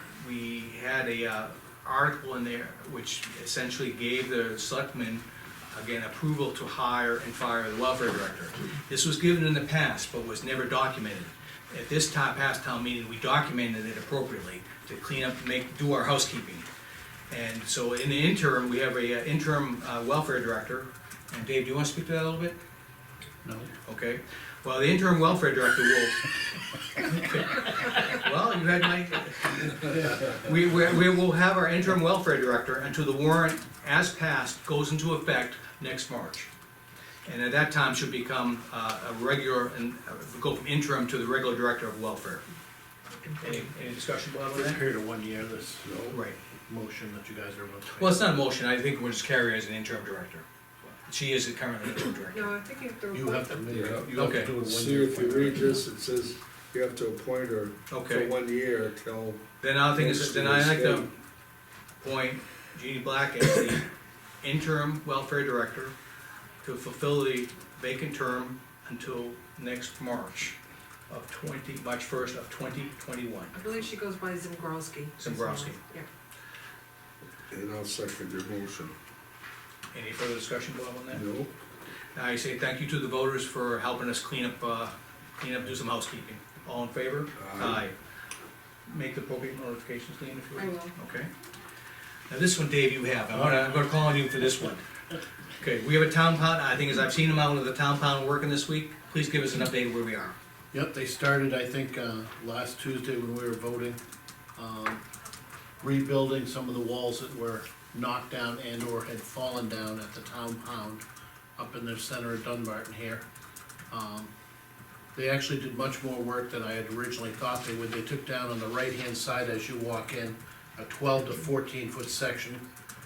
We had a uh, article in there which essentially gave the selectmen, again, approval to hire and fire the welfare director. This was given in the past, but was never documented. At this time, past town meeting, we documented it appropriately to clean up, make, do our housekeeping. And so in the interim, we have a uh, interim uh, welfare director, and Dave, do you wanna speak to that a little bit? No, Okay, well, the interim welfare director will. Well, you had my, we, we, we will have our interim welfare director until the warrant as passed goes into effect next March. And at that time should become uh, a regular, and uh, go from interim to the regular director of welfare. Any, any discussion, Bob, on for a that? period of one year, this Right. motion that you guys are about to make. Well, it's not a motion, I think we're just carrying her as an interim director. She is currently interim director. no, I think you have to. You have to, make it. Yeah. you have Okay. to do it one year. See, if you appointment. read this, it says you have to appoint her for Okay, one year till, then I think it's, then I like to appoint Jeannie Black as the interim welfare director to fulfill the vacant term until next March of twenty, March first of twenty twenty-one. I believe she goes by Zimbrowski. Zembrowski. Yeah, and I'll second your motion. Any further discussion, Bob, on that? No? I say thank you to the voters for helping us clean up, uh, clean up, do some housekeeping. All in favor? Aye. Make the appropriate notifications, Lean, if you I will. will. Okay. Now, this one, Dave, you have, I'm gonna, I'm gonna call on you for this one. Okay, we have a town pound, I think, as I've seen them out of the town pound working this week, please give us an update where we are. Yep, they started, I think, uh, last Tuesday when we were voting, um, rebuilding some of the walls that were knocked down and or had fallen down at the town pound up in the center of Dunbarton here. Um, They actually did much more work than I had originally thought they would. They took down on the right-hand side as you walk in, a twelve to fourteen foot section